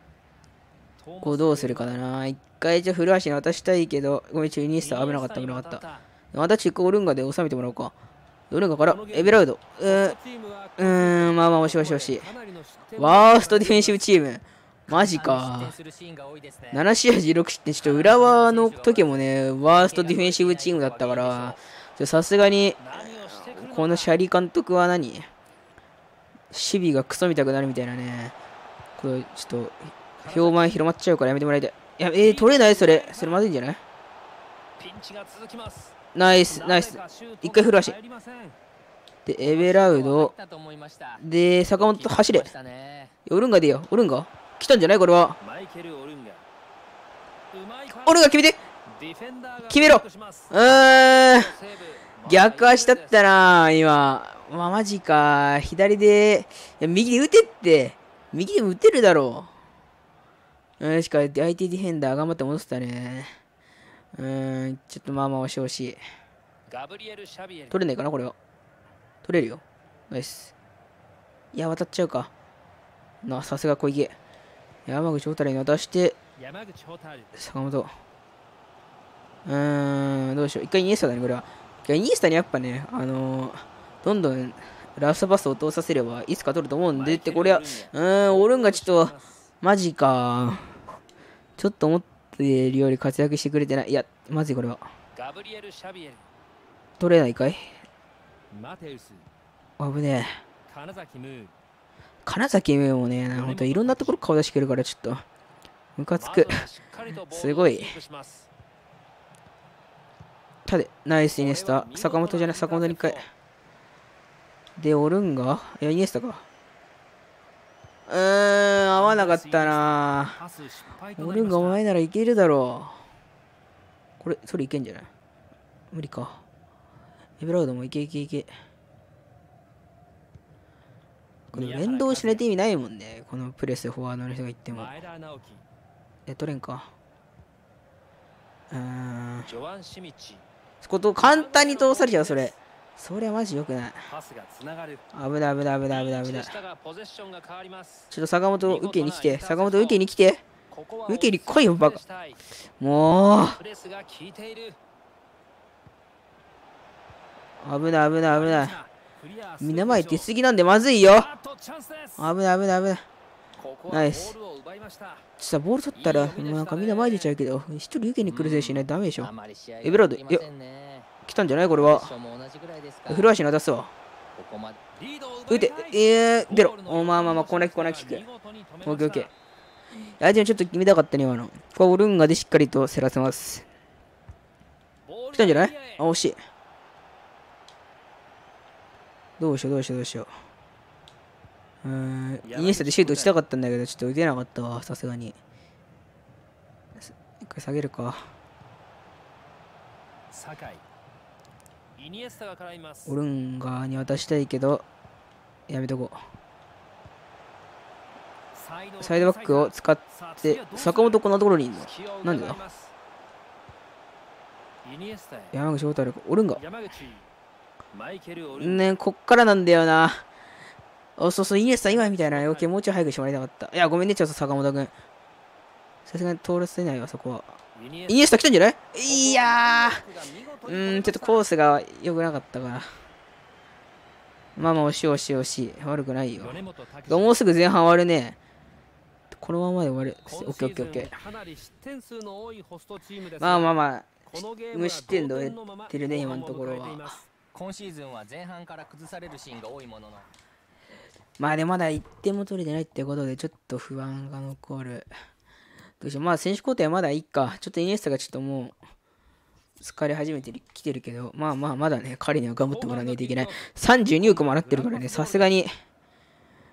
こうどうするかだな。一回じゃ古橋に渡したいけど、ごめん、ちょ、イニスタ危なかった、危なかった。私、こうルンガで収めてもらおうか。ルンガから、エベラウド。うーん、うーん、まあまあ、押し押し押し。ワーストディフェンシブチーム。マジか。7試合16失点。ちょっと浦和の時もね、ワーストディフェンシブチームだったから、さすがに、このシャリ監督は何？守備がクソみたくなるみたいなね。これ、ちょっと、評判広まっちゃうからやめてもらいたい。いや、えー、取れない？それ。それまずいんじゃない？ナイス、ナイス。一回振る足。で、エベラウド。で、坂本走れ。オルンガでよ。オルンガ来たんじゃない？これは。オルガ決めて決めろうーん。逆足だったな、今。まあ、マジか。左で、いや右で打てって。右で打てるだろう。よしか、相手ディフェンダー頑張って戻ったね。うん、ちょっとまあまあ押し押し。取れないかな、これは。取れるよ。ナイス。いや、渡っちゃうか。な、さすが小池。山口蛍に渡して、坂本。うーん、どうしよう。一回イニエスタだね、これは。イニエスタにやっぱね、あのー、どんどんラストパスを通させればいつか取ると思うんで、って、これは、うーん、オルンがちょっと、マジか。ちょっと思っているより活躍してくれてない。いや、まずいこれは。取れないかい？危ねえ。金崎めもね、ほんといろんなところ顔出してくるからちょっと、ムカつく。すごい。たで、ナイスイネスタ。坂本じゃない、坂本に1回。で、オルンガいや、イネスタか。うーん、合わなかったなオルンガお前ならいけるだろこれ、それいけんじゃない？無理か。エベラードもいけいけいけ。これ連動しないと意味ないもんね。このプレスフォワードの人が言っても。え、取れんか。うーん。こと簡単に通されちゃう、それ。それはマジ良くない。危ない危ない危ない危ない危ない。ちょっと坂本受けに来て。坂本受けに来て。受けに来いよバカもう。危ない危ない危ない。クリアみんな前出過ぎなんでまずいよ。危ない危ない危ない。ナイスさボール取ったら、もうなんかみんな前出ちゃうけど、一人受けに来る選手いないとダメでしょエベラードができませんね来たんじゃない？これはポジ。ションも同じぐらいですわ。打てえー、出ろ。おまあまあまあ、コーナーキック、コーナーキック。オッケーオッケー。いや、でもちょっと決めたかったね、今の。ここはオルンガでしっかりと競らせます。来たんじゃない？あ、惜しい。どうしよう、どうしよう、どうしよう。うーん、イニエスタでシュート打ちたかったんだけど、ちょっと打てなかったわ、さすがに。一回下げるか。酒井。イニエスタが絡みます。オルンガに渡したいけど、やめとこう。サイドバック。を使って、坂本こんなところにいんの？なんでだ？山口蛍か、オルンガ。ねこっからなんだよな。おそうそう、イニエスタ今みたいな余計もうちょい早くしてもらいたかった。いや、ごめんね、ちょっと坂本君。さすがに通らせないわ、そこは。イニエスタ来たんじゃない？いやー、うん、ちょっとコースが良くなかったから。まあまあ、惜しい惜しい惜しい。悪くないよ。もうすぐ前半終わるね。このままで終わる。オッケーオッケーオッケー。まあまあまあ、無失点で終えてるね、今のところは今シーズンは前半から崩されるシーンが多いもののまあでもまだ1点も取れてないってことで、ちょっと不安が残る。どうしよう。まあ選手交代はまだいいか。ちょっとイニエスタがちょっともう、疲れ始めてきてるけど、まあまあまだね、彼には頑張ってもらわないといけない。32億もらってるからね、さすがに、